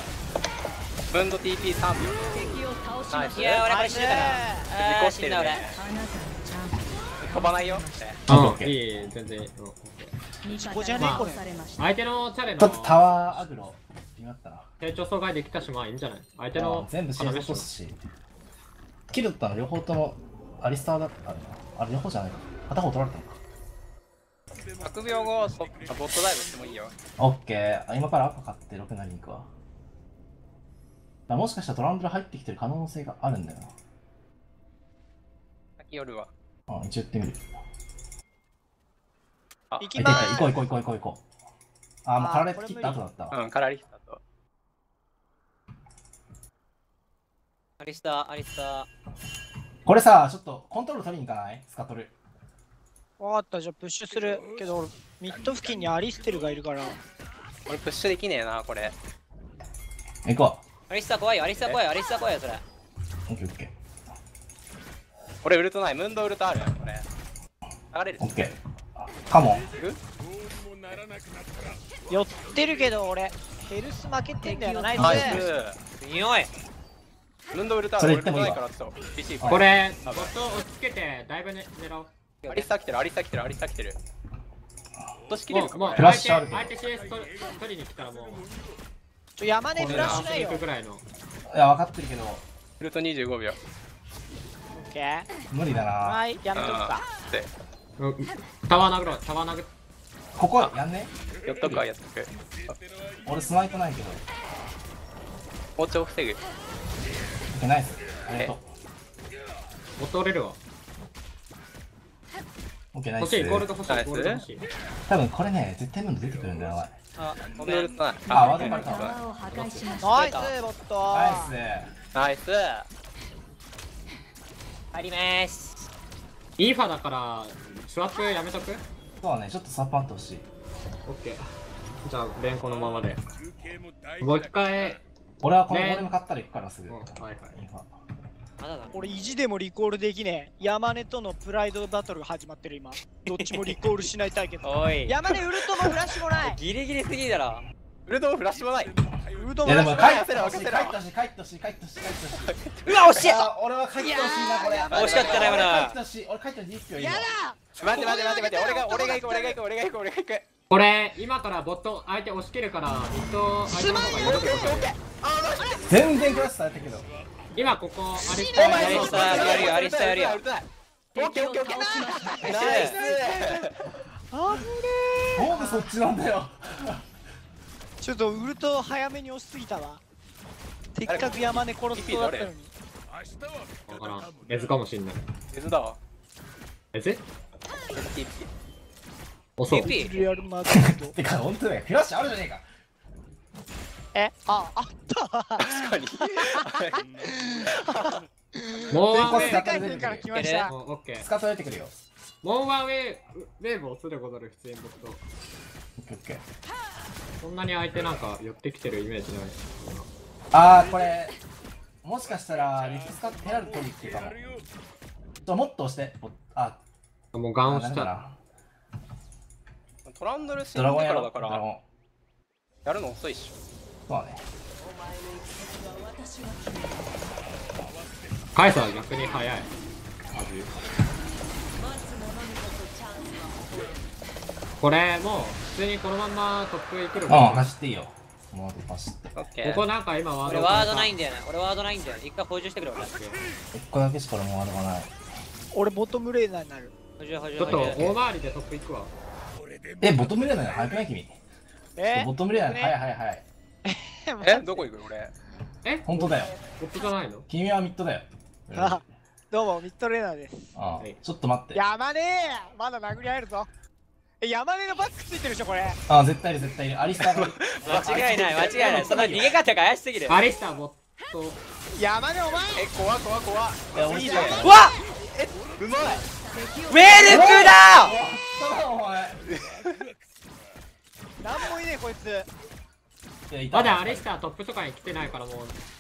ムンド TP3 秒敵を倒しましいや俺これ死ぬから。事故してるね飛ばないよ。オッケーオッケー。いい、全然。いい。うんオッケーピオン味方こじゃね？がこれ。相手のチャレのう。ちょっとタワーアグロ、微妙だったな。成長阻害できたし、まあいいんじゃない？相手あの全部シーズン落とすし。キルったの両方ともアリスターだったあれな。あれ両方じゃないか。片方取られたのか。100秒後そボットダイブしてもいいよオッケー。あ今から赤買って6なりに行くわ。あもしかしたらトランドル入ってきてる可能性があるんだよ先夜はな。うん、一応言ってみる。あ行きえ、まーす行こう行こう行こう行こう行こう。あー、もうあーカラレッ切った後だったわ。うんカラリスタとアリスターアリスタ。ーこれさ、ちょっとコントロール取りに行かない？スカトル。分かったじゃあプッシュする。けど俺ミッド付近にアリステルがいるから。俺プッシュできねえなこれ。行こアリスター怖いよアリスター怖いよアリスター怖いよそれ。う。オッケーオッケ俺ウルトないムンドウルトあるよこれ。流れる。ー。オッケー。カモン。寄ってるけど俺。ヘルス負けてんだよなナイスナイ匂いスムンドウルトあそるれ言ってもいいわ。俺っと PC これ、ボット落ち着けて、だいぶ、ね、狙おう。アリスタ来てるアリスタ来てるアリスタ来てる。落としきれもう、も。う、フラれッシュある相手 CS 取りに来たらもう、ちょ山根フラッシュないよ。行くぐらいの。いや、分かってるけど、ウルト25秒。オッケー無理だな。はいやめとくか。タワー殴ろう、タワー殴っここやんね。やっとくわやっとく。俺スナイプないけど。包丁防ぐオッケー、ナイス。ありがとう。ボット折れるわ。オッケー、ナイゴールド欲しい、ゴールド欲しい。多分これね、絶対ムンド出てくるんだよ、お前。ああワードバレたタワーを破壊しましたナイスボットナイス。ナイス入りますイーファだから、スワップやめとく？そうだね、ちょっとサポートほしい。オッケー。じゃあ、連このままで。もう一回、俺はこのね。ゴーレム買ったら行くからすぐ。うんはいはい。今俺意地でもリコールできねえ。山根とのプライドバトルが始まってる今。どっちもリコールしない対決。おい。山根ウルトもフラッシュもない。ギリギリすぎだろ。ウルトもフラッシュもない。ウルトもフラッシュも帰ってほしい、帰ってほしい、帰ってほしい、帰ってほしい、帰ってほしい。うわ惜しい。俺は帰ってほしいな、これ。惜しかったな今の俺帰ってほしい、俺帰ってほしい、一票いいやわだ。待って待って待って待って俺が俺が行く俺が行く俺が行く俺が行く。これ、今からボット相手押し切るから、ミッド相手の方がいいよ。全然クラスされたけど。今ここ、アリスタアリスターやるよアリスターやるオッケーオッケーオッケーナイスあなんでそっちなんだよ。ちょっとウルト早めに押しすぎたわせっかく山根殺すとだったのに明日はわからん。エズかもしんない。エズだわエズ TP 遅い。TP リアルマーケット てか、本当だよ。フラッシュあるじゃねえか。え？ああった確かにもうワンウェ成功世イ界線から来ましたブ。オッケー。スカート出てくるよ。もうワンウェイウェーブをすることある、出演ボット。オッケーオッケー。そんなに相手なんか寄ってきてるイメージない。あー、これ、もしかしたら、リスカペナルティーっていうかも。ちょ、ともっと押して。おあ、もうガンあ押した。ダメだな。トランドル死んドでラゴンやろう。からだから。やるの遅いっしそうだね。カイサー逆に早い。これもう普通にこのまんまトップ行くるうん、こ走っていいよ。もう走って。ょオッケーこなんか今ワード俺ワードないんだよね俺ワードないんだよね一回補充してくれ俺一個だけしか俺もワードがない。俺ボトムレーナーになる補充補充ちょっと大回りでトップ行くわ。え、ボトムレーナー早くない君？え？ボトムレーナーね早い早い早い。えどこ行くの俺？え？本当だよ。トップじゃないの？君はミッドだよ。あどうもミッドレーナーです。あはい。ちょっと待って。山根まだ殴り合えるぞ。え山根のバックついてるでしょこれ。あ絶対いる絶対いる。アリスターの間違いない間違いない。その逃げ方が怪しすぎる。アリスターもっと。山根お前。え怖怖怖いや俺いいねうわうまい。ウェルクだお前なんもいねえこいつまだアリスタートップとかに来てないからもう。